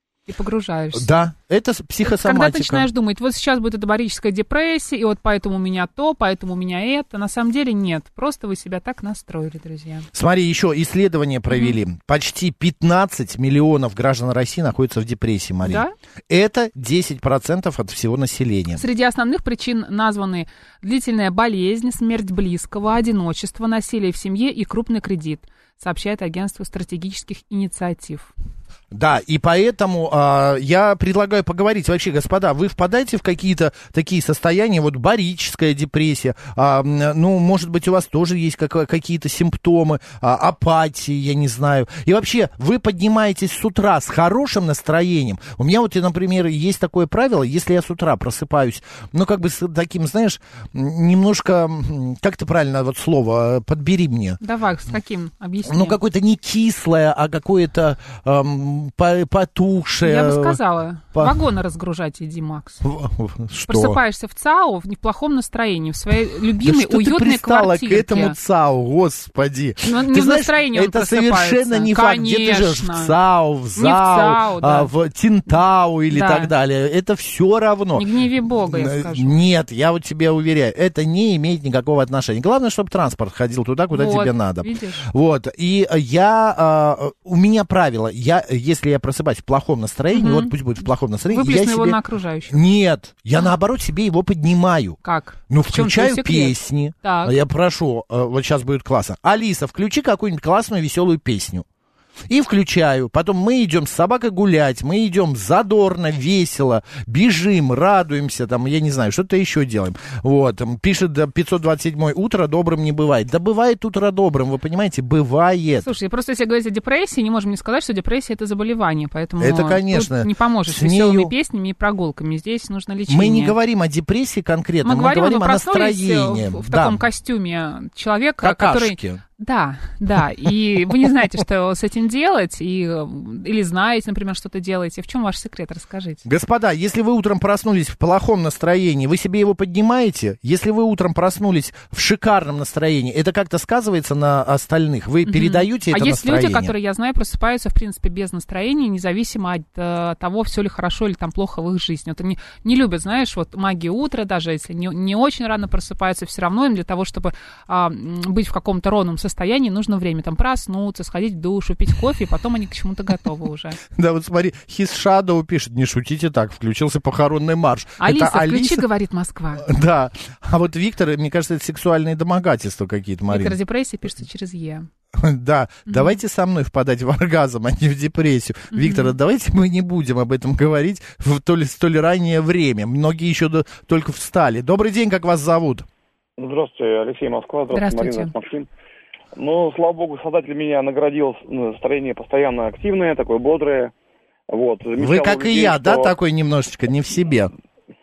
И погружаешься. Да, это с- психосоматика. Когда ты начинаешь думать, вот сейчас будет эта барическая депрессия, и вот поэтому у меня то, поэтому у меня это. На самом деле нет. Просто вы себя так настроили, друзья. Смотри, еще исследование провели. Почти 15 миллионов граждан России находятся в депрессии, Мария. Да? Это 10% от всего населения. Среди основных причин названы длительная болезнь, смерть близкого, одиночество, насилие в семье и крупный кредит, сообщает агентство стратегических инициатив. Да, и поэтому а, я предлагаю поговорить вообще, господа, вы впадаете в какие-то такие состояния, вот барическая депрессия, а, м, ну, может быть, у вас тоже есть кака- какие-то симптомы, а, апатии, я не знаю. И вообще, вы поднимаетесь с утра с хорошим настроением. У меня вот, и, например, есть такое правило, если я с утра просыпаюсь, ну, как бы с таким, знаешь, м, немножко, м, как ты правильно вот слово, э, подбери мне. Давай, с каким? Объясни. Ну, какое-то не кислое, а какое-то эм, по- потухшее. Я бы сказала, э, по- вагоны разгружать иди, Макс. Что? Просыпаешься в ЦАО в неплохом настроении, в своей Да любимой что ты уютной пристала квартирке. к этому ЦАО, господи. Ну, не ты в знаешь, настроении он это просыпается. совершенно не факт, где ты Конечно. живешь, в ЦАО, в ЗАО, ЦАО, да. а, в Тинтау или Да. так далее. Это все равно. Не гневи бога, я Э, скажу. Нет, я вот тебе уверяю, это не имеет никакого отношения. Главное, чтобы транспорт ходил туда, куда Вот, тебе надо. видишь? Вот, и я, а, у меня правило, я, если я просыпаюсь в плохом настроении, вот пусть будет в плохом настроении, я Выплесни его себе- на окружающих. Нет, я наоборот себе его поднимаю. Как? Ну, В чем твой включаю секрет? песни. Так. Я прошу, э, вот сейчас будет классно. Алиса, включи какую-нибудь классную веселую песню. И включаю. Потом мы идем с собакой гулять, мы идем задорно, весело, бежим, радуемся, там, я не знаю, что-то еще делаем. Вот, там, пишет да, 527 утро добрым не бывает. Да бывает утро добрым, вы понимаете, бывает. Слушай, просто если говорить о депрессии, не можем не сказать, что депрессия это заболевание, поэтому Это, тут конечно. не поможешь С нею- веселыми песнями и прогулками. Здесь нужно лечение. Мы не говорим о депрессии конкретно, мы мы, говорим, говорим вы о проснулись э, настроении. в, в Да. таком костюме человека, который Какашки. Да, да. И вы не знаете, что с этим делать, и, э, или знаете, например, что-то делаете. В чем ваш секрет? Расскажите. Господа, если вы утром проснулись в плохом настроении, вы себе его поднимаете? Если вы утром проснулись в шикарном настроении, это как-то сказывается на остальных? Вы передаете а это есть настроение? люди, которые, я знаю, просыпаются, в принципе, без настроения, независимо от э, того, все ли хорошо или там плохо в их жизни. Вот они не любят, знаешь, вот магию утра, даже если не, не очень рано просыпаются, все равно им для того, чтобы а, м, быть в каком-то ровном состоянии, нужно время там проснуться, сходить в душ, пить кофе, и потом они к чему-то готовы уже. Да, вот смотри, His Shadow пишет, не шутите так, включился похоронный марш. Алиса, это включи, Алиса? говорит Москва. Да, а вот Виктор, мне кажется, это сексуальные домогательства какие-то, Марина. Виктор депрессия пишется через Е. Да, давайте со мной впадать в оргазм, а не в депрессию. Виктор, а давайте мы не будем об этом говорить в то ли, столь раннее время. Многие еще до- только встали. Добрый день, как вас зовут? Здравствуйте, Алексей Москва, здравствуйте, Здравствуйте. Марина, это Максим. Ну, слава богу, создатель меня наградил ну, настроение постоянно активное, такое бодрое. Вот, Вы, замечал у как и людей, я, да, что- такой немножечко не в себе?